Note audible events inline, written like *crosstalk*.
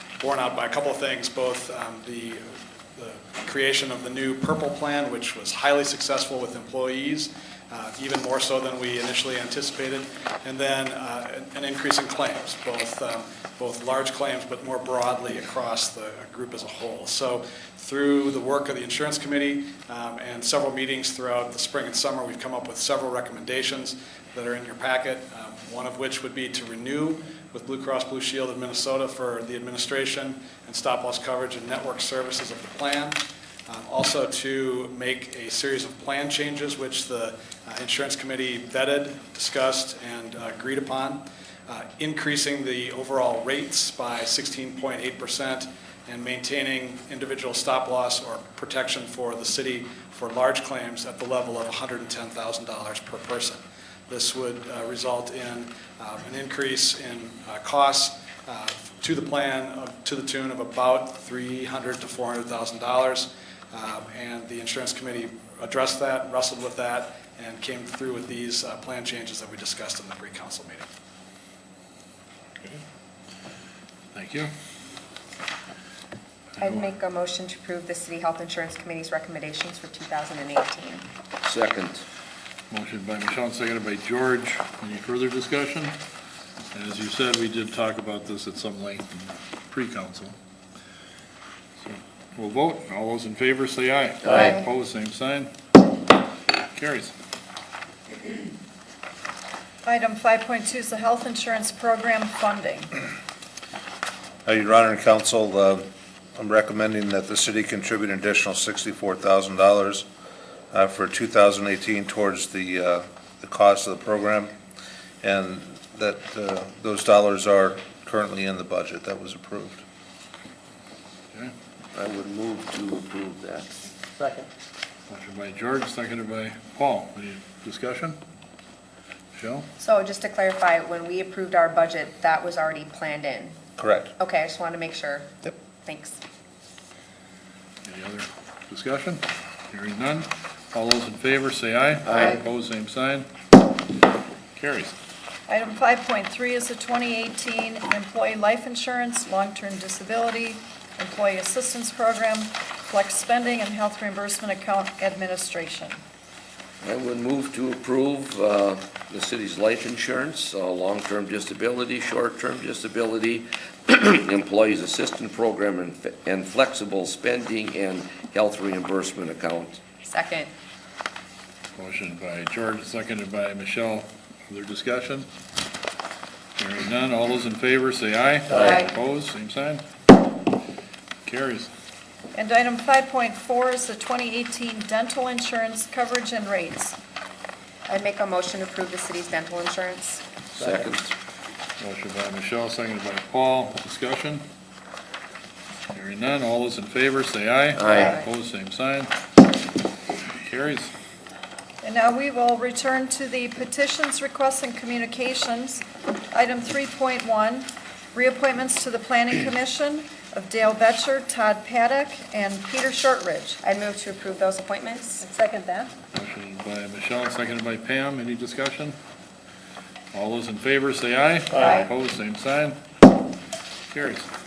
borne out by a couple of things, both um, the the creation of the new purple plan, which was highly successful with employees, uh, even more so than we initially anticipated, and then uh, an an increase in claims, both, um, both large claims, but more broadly across the group as a whole. So through the work of the insurance committee um, and several meetings throughout the spring and summer, we've come up with several recommendations that are in your packet, um, one of which would be to renew with Blue Cross Blue Shield of Minnesota for the administration and stop-loss coverage and network services of the plan. Um, Also to make a series of plan changes, which the uh, insurance committee vetted, discussed, and uh, agreed upon, uh, increasing the overall rates by 16.8% and maintaining individual stop-loss or protection for the city for large claims at the level of $110,000 per person. This would uh, result in um, an increase in uh, costs uh, to the plan of- to the tune of about $300,000 to $400,000. Um, And the insurance committee addressed that, wrestled with that, and came through with these uh, plan changes that we discussed in the pre-council meeting. Thank you. I'd make a motion to approve the City Health Insurance Committee's recommendations for 2018. Second. Motion by Michelle, and seconded by George. Any further discussion? And as you said, we did talk about this at some length in pre-council. So We'll vote. All those in favor, say aye. Aye. Opposed, same sign. Carries. Item 5.2 is the health insurance program funding. Uh, Your Honor and Council, uh, I'm recommending that the city contribute an additional $64,000 uh, for 2018 towards the, uh, the cost of the program, and that uh, those dollars are currently in the budget that was approved. I would move to approve that. Second. Motion by George, seconded by Paul. Any discussion? Michelle? So just to clarify, when we approved our budget, that was already planned in. Correct. Okay, I just wanted to make sure. Yep. Thanks. Any other discussion? Hearing none. All those in favor, say aye. Aye. Opposed, same sign. Carries. Item 5.3 is the 2018 employee life insurance, long-term disability, employee assistance program, flex spending, and health reimbursement account administration. I would move to approve uh, the city's life insurance, uh, long-term disability, short-term disability, *clears throat* employees assistance program, and fe- and flexible spending and health reimbursement account. Second. Motion by George, seconded by Michelle. Other discussion? Hearing none. All those in favor, say aye. Aye. Opposed, same sign. Carries. And item 5.4 is the 2018 dental insurance coverage and rates. I'd make a motion to approve the city's dental insurance. Second. Motion by Michelle, seconded by Paul. Discussion? Hearing none. All those in favor, say aye. Aye. Opposed, same sign. Carries. And now we will return to the petitions, requests, and communications. Item 3.1, reappointments to the Planning Commission of Dale Vetcher, Todd Paddock, and Peter Shortridge. I'd move to approve those appointments. Second that. Motion by Michelle, seconded by Pam. Any discussion? All those in favor, say aye. Aye. Opposed, same sign. Carries.